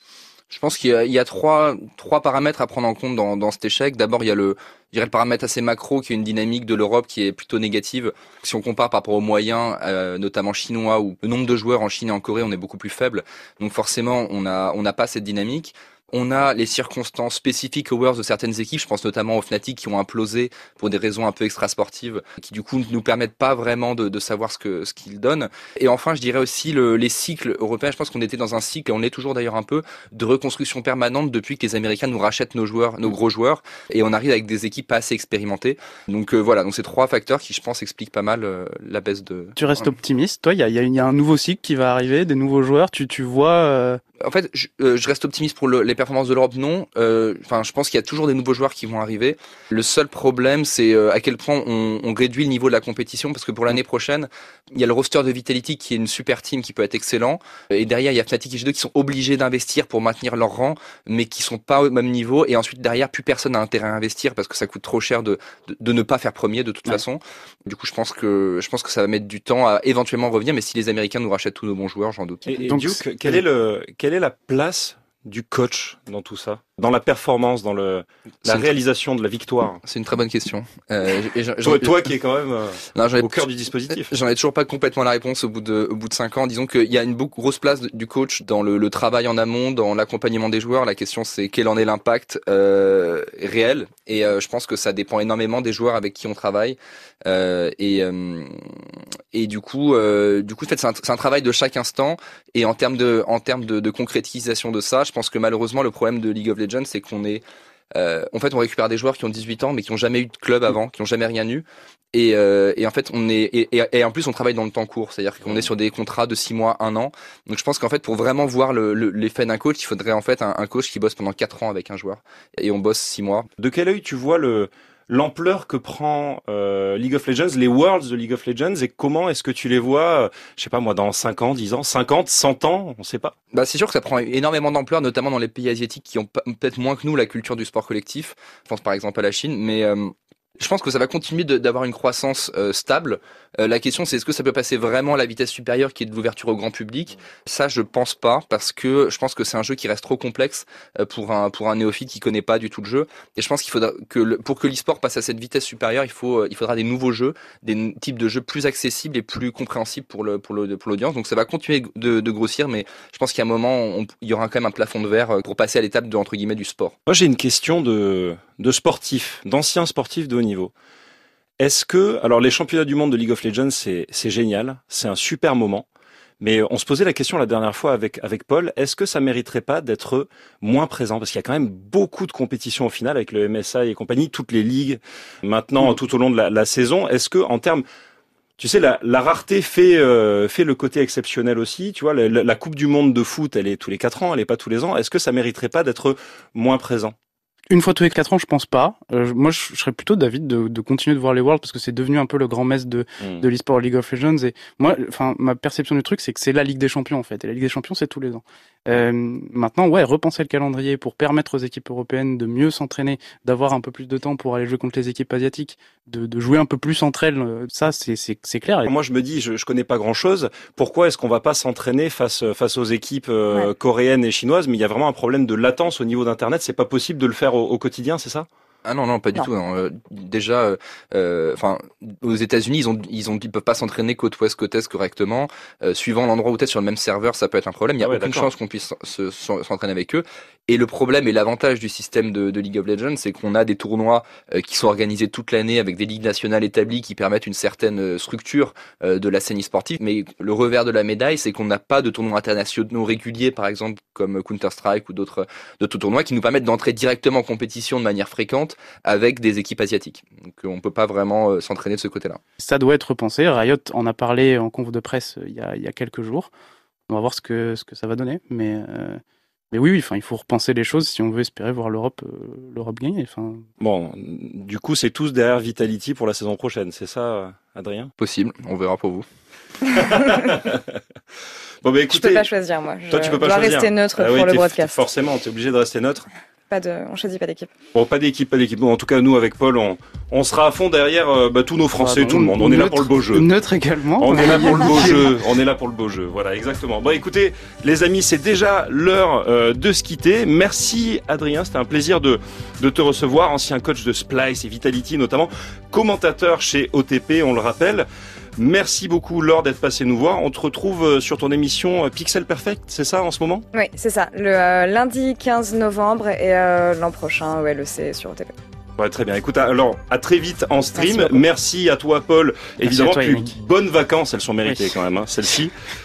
Je pense qu'il y, a trois, paramètres à prendre en compte dans, cet échec. D'abord, il y a le, je dirais le paramètre assez macro qui est une dynamique de l'Europe qui est plutôt négative. Si on compare par rapport aux moyens, euh, notamment chinois, où le nombre de joueurs en Chine et en Corée, on est beaucoup plus faible. Donc forcément, on n'a pas cette dynamique. On a les circonstances spécifiques aux Worlds de certaines équipes, je pense notamment aux Fnatic qui ont implosé pour des raisons un peu extrasportives, qui du coup ne nous permettent pas vraiment de, savoir ce que ce qu'ils donnent. Et enfin, je dirais aussi le, les cycles européens. Je pense qu'on était dans un cycle, et on est toujours d'ailleurs un peu, de reconstruction permanente depuis que les Américains nous rachètent nos joueurs, nos gros joueurs, et on arrive avec des équipes pas assez expérimentées. Donc euh, voilà, donc c'est trois facteurs qui, je pense, expliquent pas mal euh, la baisse de. Tu restes optimiste, toi. Il y a, y a, un nouveau cycle qui va arriver, des nouveaux joueurs. Tu, tu vois. Euh, en fait, je, euh, je, reste optimiste pour le, les performances de l'Europe, non. Euh, enfin, je pense qu'il y a toujours des nouveaux joueurs qui vont arriver. Le seul problème, c'est euh, à quel point on, on, réduit le niveau de la compétition, parce que pour l'année prochaine, il y a le roster de Vitality qui est une super team qui peut être excellent, et derrière il y a Fnatic et G2 qui sont obligés d'investir pour maintenir leur rang, mais qui sont pas au même niveau. Et ensuite derrière, plus personne n'a intérêt à investir parce que ça coûte trop cher de, de, de ne pas faire premier de toute façon. Du coup, je pense que je pense que ça va mettre du temps à éventuellement revenir, mais si les Américains nous rachètent tous nos bons joueurs, j'en doute. Et, Donc, Duke, quel est le quelle est la place du coach dans tout ça? Dans la performance, dans le la réalisation de la victoire C'est une très bonne question. Euh, toi, toi, qui est quand même euh, non, au cœur du dispositif. J'en ai toujours pas complètement la réponse au bout de au bout de cinq ans. Disons qu'il y a une grosse place du coach dans le, le travail en amont, dans l'accompagnement des joueurs. La question c'est quel en est l'impact euh, réel? Et euh, je pense que ça dépend énormément des joueurs avec qui on travaille. Euh, et et du coup du coup en fait c'est un, un, travail de chaque instant. Et en termes de en termes de, de concrétisation de ça, je pense que malheureusement le problème de League of Legends, c'est qu'on est euh, en fait, on récupère des joueurs qui ont 18 ans, mais qui ont jamais eu de club avant, qui ont jamais rien eu. Et, euh, et en fait, on est et, et, en plus, on travaille dans le temps court, c'est-à-dire qu'on est sur des contrats de 6 mois, 1 an. Donc, je pense qu'en fait, pour vraiment voir l'effet le, d'un coach, il faudrait en fait un, un, coach qui bosse pendant 4 ans avec un joueur, et on bosse 6 mois. De quel œil tu vois le l'ampleur que prend euh, League of Legends, les Worlds de League of Legends, et comment est-ce que tu les vois, euh, je sais pas moi, dans 5 ans, 10 ans, 50, 100 ans, on sait pas bah, C'est sûr que ça prend énormément d'ampleur, notamment dans les pays asiatiques qui ont peut-être moins que nous la culture du sport collectif. Je pense par exemple à la Chine, mais... Euh, je pense que ça va continuer d'avoir une croissance euh, stable. Euh, la question, c'est est-ce que ça peut passer vraiment à la vitesse supérieure qui est de l'ouverture au grand public? Ça, je pense pas, parce que je pense que c'est un jeu qui reste trop complexe euh, pour un pour un néophyte qui connaît pas du tout le jeu. Et je pense qu'il faudra que pour que l'e-sport passe à cette vitesse supérieure, il faut il faudra des nouveaux jeux, des types de jeux plus accessibles et plus compréhensibles pour le pour le pour l'audience. Donc ça va continuer de, grossir, mais je pense qu'à un moment, il y aura quand même un plafond de verre pour passer à l'étape de entre guillemets du sport. Moi, j'ai une question de de sportifs, d'anciens sportifs de niveau. Est-ce que, alors les championnats du monde de League of Legends, c'est, génial, c'est un super moment, mais on se posait la question la dernière fois avec, avec Paul, est-ce que ça mériterait pas d'être moins présent? Parce qu'il y a quand même beaucoup de compétitions au final avec le MSI et compagnie, toutes les ligues, maintenant mm. tout au long de la, saison. Est-ce que en termes tu sais, la, rareté fait euh, fait le côté exceptionnel aussi. Tu vois, la, la, Coupe du Monde de foot, elle est tous les quatre ans, elle est pas tous les ans. Est-ce que ça mériterait pas d'être moins présent? Une fois tous les quatre ans, je pense pas. Euh, moi, je, serais plutôt David de, de, continuer de voir les Worlds parce que c'est devenu un peu le grand messe de, mm. de l'e-sport League of Legends. Et moi, enfin, ma perception du truc, c'est que c'est la Ligue des Champions en fait. Et la Ligue des Champions, c'est tous les ans. Euh, maintenant, ouais, repenser le calendrier pour permettre aux équipes européennes de mieux s'entraîner, d'avoir un peu plus de temps pour aller jouer contre les équipes asiatiques, de, de jouer un peu plus entre elles. Euh, ça, c'est c'est clair. Moi, je me dis, je, je connais pas grand chose. Pourquoi est-ce qu'on va pas s'entraîner face face aux équipes euh, coréennes et chinoises? Mais il y a vraiment un problème de latence au niveau d'internet. C'est pas possible de le faire au, au quotidien, c'est ça? Ah non non pas du tout. Non. Euh, déjà, euh, enfin aux États-Unis ils ont ils ont ils peuvent pas s'entraîner côte ouest côte est correctement. Euh, suivant l'endroit où tu es sur le même serveur, ça peut être un problème. Il y a ah aucune chance qu'on puisse s'entraîner avec eux. Et le problème et l'avantage du système de, League of Legends, c'est qu'on a des tournois qui sont organisés toute l'année avec des ligues nationales établies qui permettent une certaine structure de la scène sportive. Mais le revers de la médaille, c'est qu'on n'a pas de tournois internationaux réguliers, par exemple comme Counter Strike ou d'autres tournois qui nous permettent d'entrer directement en compétition de manière fréquente avec des équipes asiatiques. Donc on peut pas vraiment euh, s'entraîner de ce côté-là. Ça doit être repensé. Riot en a parlé en conf de presse euh, il y a, quelques jours. On va voir ce que, ce que ça va donner. Mais, euh, mais oui, oui enfin, il faut repenser les choses si on veut espérer voir l'Europe l'Europe gagner. Enfin... Bon, du coup, c'est tous derrière Vitality pour la saison prochaine, c'est ça, Adrien? Possible, on verra pour vous. bon, bah, écoutez, je peux pas choisir, moi. Je Toi, tu peux pas dois rester neutre ah pour le broadcast. Forcément, tu es obligé de rester neutre. Pas de, on choisit pas d'équipe. Bon, pas d'équipe, pas d'équipe. Bon, en tout cas, nous avec Paul, on, on sera à fond derrière euh, bah, tous nos Français, tout le monde. On est là pour le beau jeu. Neutre également. On est là pour le beau jeu. On est là pour le beau jeu. Voilà, exactement. Bon, écoutez, les amis, c'est déjà l'heure euh, de se quitter. Merci Adrien, c'était un plaisir de, de te recevoir, ancien coach de Splice et Vitality notamment, commentateur chez OTP, on le rappelle. Merci beaucoup Laure d'être passé nous voir. On te retrouve euh, sur ton émission euh, Pixel Perfect, c'est ça en ce moment? Oui, c'est ça. Le euh, lundi 15 novembre et l'an prochain, ouais, le C sur OTP. Ouais, très bien. Écoute, alors à très vite en stream. Merci, à toi, Paul. Évidemment, bonnes vacances, elles sont méritées quand même, hein, celles-ci.